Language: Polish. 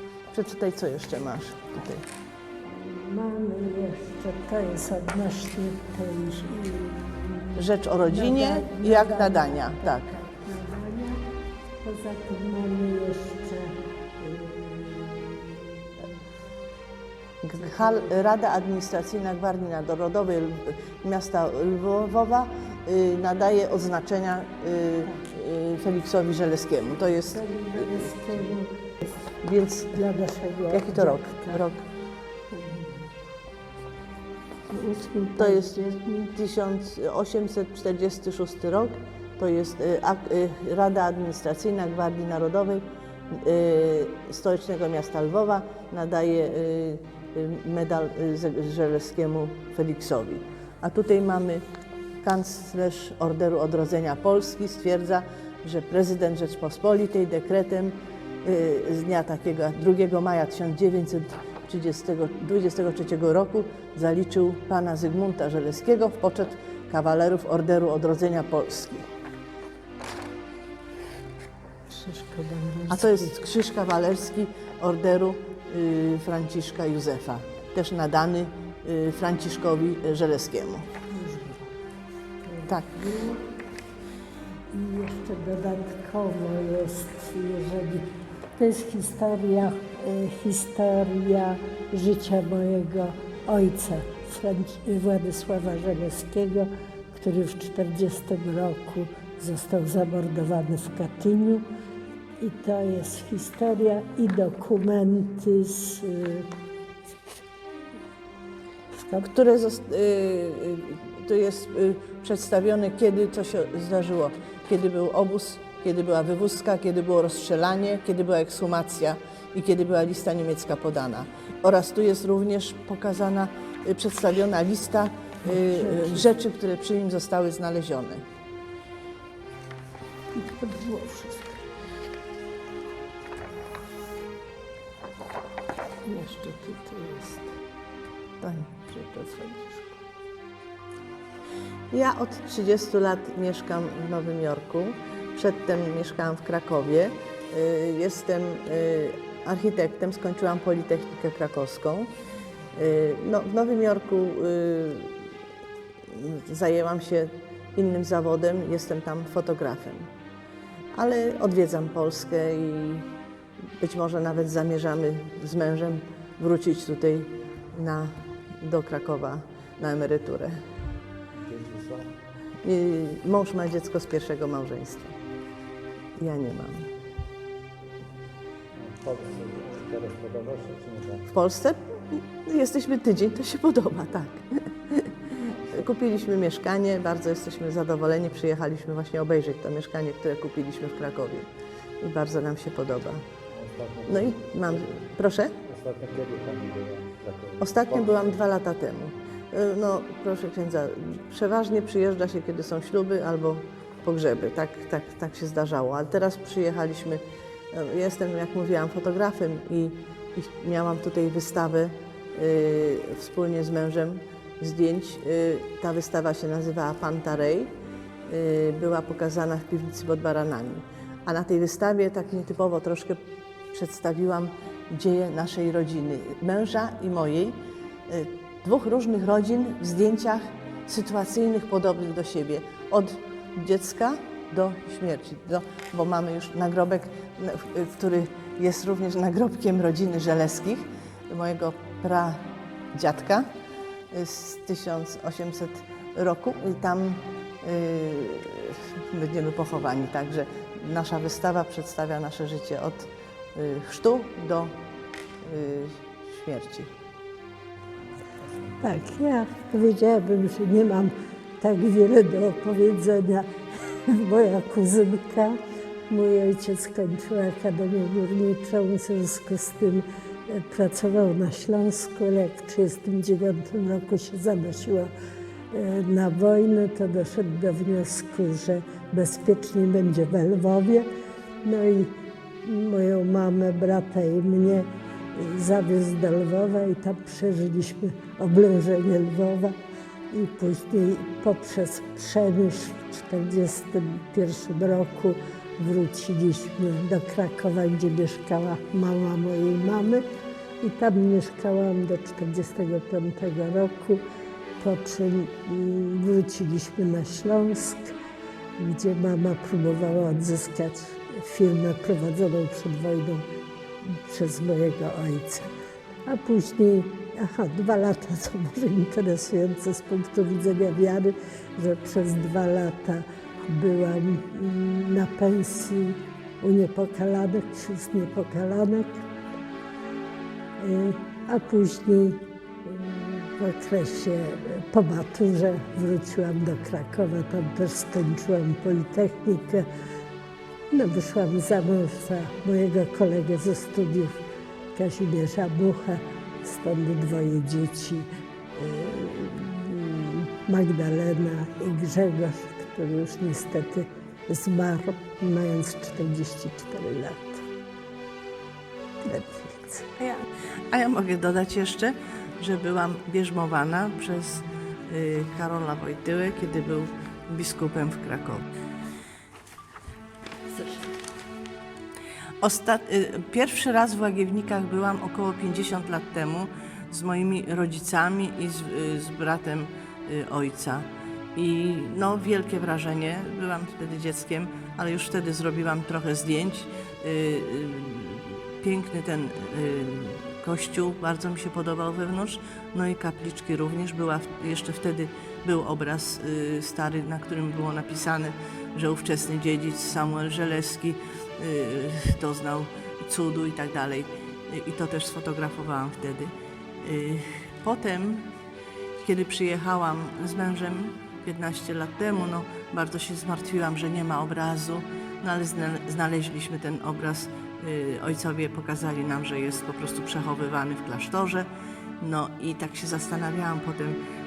Przeczytaj, co jeszcze masz tutaj. Mamy jeszcze, to jest odnośnie tej Rzecz o rodzinie Nada- i jak nadania. nadania. Tak. nadania. Poza tym mamy jeszcze Rada Administracyjna Gwardii Narodowej Miasta Lwowa y, nadaje odznaczenia y, y, Feliksowi Żeleskiemu. To jest, więc dla naszego jaki to rok? Rok. To jest październik. 1846 rok. To jest Rada Administracyjna Gwardii Narodowej Stołecznego Miasta Lwowa nadaje medal y, Żelewskiemu Feliksowi. A tutaj mamy kanclerz Orderu Odrodzenia Polski stwierdza, że prezydent Rzeczpospolitej dekretem y, z dnia takiego 2 maja 1923 roku zaliczył pana Zygmunta Żeleskiego w poczet kawalerów Orderu Odrodzenia Polski. A to jest krzyż kawalerski Orderu y, Franciszka Józefa, też nadany y, Franciszkowi Żeleskiemu. Tak. I jeszcze dodatkowo jest, jeżeli to jest historia, e, historia życia mojego ojca, Władysława Żelewskiego, który w 40 roku został zamordowany w Katyniu. I to jest historia i dokumenty z, skąd które zos- y, y, tu jest y, przedstawione, kiedy co się zdarzyło. Kiedy był obóz, kiedy była wywózka, kiedy było rozstrzelanie, kiedy była ekshumacja i kiedy była lista niemiecka podana. Oraz tu jest również pokazana, y, przedstawiona lista y, y, rzeczy, które przy nim zostały znalezione. I to było wszystko. Jeszcze tutaj jest. Toń, przyjdź Franciszku. Ja od 30 lat mieszkam w Nowym Jorku. Przedtem mieszkałam w Krakowie. Y, Jestem y, architektem, skończyłam Politechnikę Krakowską. Y, No, w Nowym Jorku zajęłam się innym zawodem, jestem tam fotografem. Ale odwiedzam Polskę i być może nawet zamierzamy z mężem wrócić tutaj na, do Krakowa na emeryturę. I Mąż ma dziecko z pierwszego małżeństwa. Ja nie mam. W Polsce? W Polsce jesteśmy tydzień, to się podoba, tak. Kupiliśmy mieszkanie, bardzo jesteśmy zadowoleni. Przyjechaliśmy właśnie obejrzeć to mieszkanie, które kupiliśmy w Krakowie. I bardzo nam się podoba. No i mam, proszę? ostatnio kiedy Pani była? Ostatnio byłam dwa lata temu. Y, No, proszę księdza, przeważnie przyjeżdża się, kiedy są śluby albo pogrzeby. Tak, tak, tak się zdarzało. Ale teraz przyjechaliśmy. y, Jestem, jak mówiłam, fotografem i, i miałam tutaj wystawę y, wspólnie z mężem zdjęć. Y, ta wystawa się nazywała Pantarej. Y, była pokazana w piwnicy pod Baranami. A na tej wystawie tak nietypowo troszkę przedstawiłam dzieje naszej rodziny, męża i mojej, y, dwóch różnych rodzin w zdjęciach sytuacyjnych podobnych do siebie, od dziecka do śmierci, do, bo mamy już nagrobek, y, który jest również nagrobkiem rodziny Żeleskich, mojego pradziadka y, z 1800 roku i tam y, będziemy pochowani. Także nasza wystawa przedstawia nasze życie od chrztu do y, śmierci. Tak, ja powiedziałabym, że nie mam tak wiele do opowiedzenia. Moja kuzynka, mój ojciec skończył Akademię Górniczą, w związku z tym e, pracował na Śląsku, ale w 1939 roku się zanosiła e, na wojnę, to doszedł do wniosku, że bezpieczniej będzie w Lwowie. No i moją mamę, brata i mnie zawiózł do Lwowa i tam przeżyliśmy oblężenie Lwowa i później poprzez przemysł w 1941 roku wróciliśmy do Krakowa, gdzie mieszkała mama mojej mamy i tam mieszkałam do 1945 roku, po czym mm, wróciliśmy na Śląsk, gdzie mama próbowała odzyskać firmę prowadzoną przed wojną przez mojego ojca. A później, aha, dwa lata to może interesujące z punktu widzenia wiary, że przez dwa lata byłam na pensji u niepokalanek, wśród niepokalanek, Y, a później w okresie po maturze wróciłam do Krakowa, tam też skończyłam Politechnikę. No, wyszłam za mąż za mojego kolegę ze studiów Kazimierza Bucha, stąd dwoje dzieci, yy, Magdalena i Grzegorz, który już niestety zmarł, mając 44 lata. Tyle więcej. A ja, a ja mogę dodać jeszcze, że byłam bierzmowana przez y, Karola Wojtyłę, kiedy był biskupem w Krakowie. Ostat... y, Pierwszy raz w Łagiewnikach byłam około 50 lat temu z moimi rodzicami i z, y, z bratem y, ojca. I no, wielkie wrażenie. Byłam wtedy dzieckiem, ale już wtedy zrobiłam trochę zdjęć. Piękny ten kościół, bardzo mi się podobał wewnątrz. No i kapliczki również. Była, jeszcze wtedy był obraz stary, na którym było napisane, że ówczesny dziedzic Samuel Żelewski y, doznał cudu i tak dalej. Y, I to też sfotografowałam wtedy. Y, Potem kiedy przyjechałam z mężem 15 lat temu, no bardzo się zmartwiłam, że nie ma obrazu, no ale zna- znaleźliśmy ten obraz. y, Ojcowie pokazali nam, że jest po prostu przechowywany w klasztorze. No i tak się zastanawiałam potem,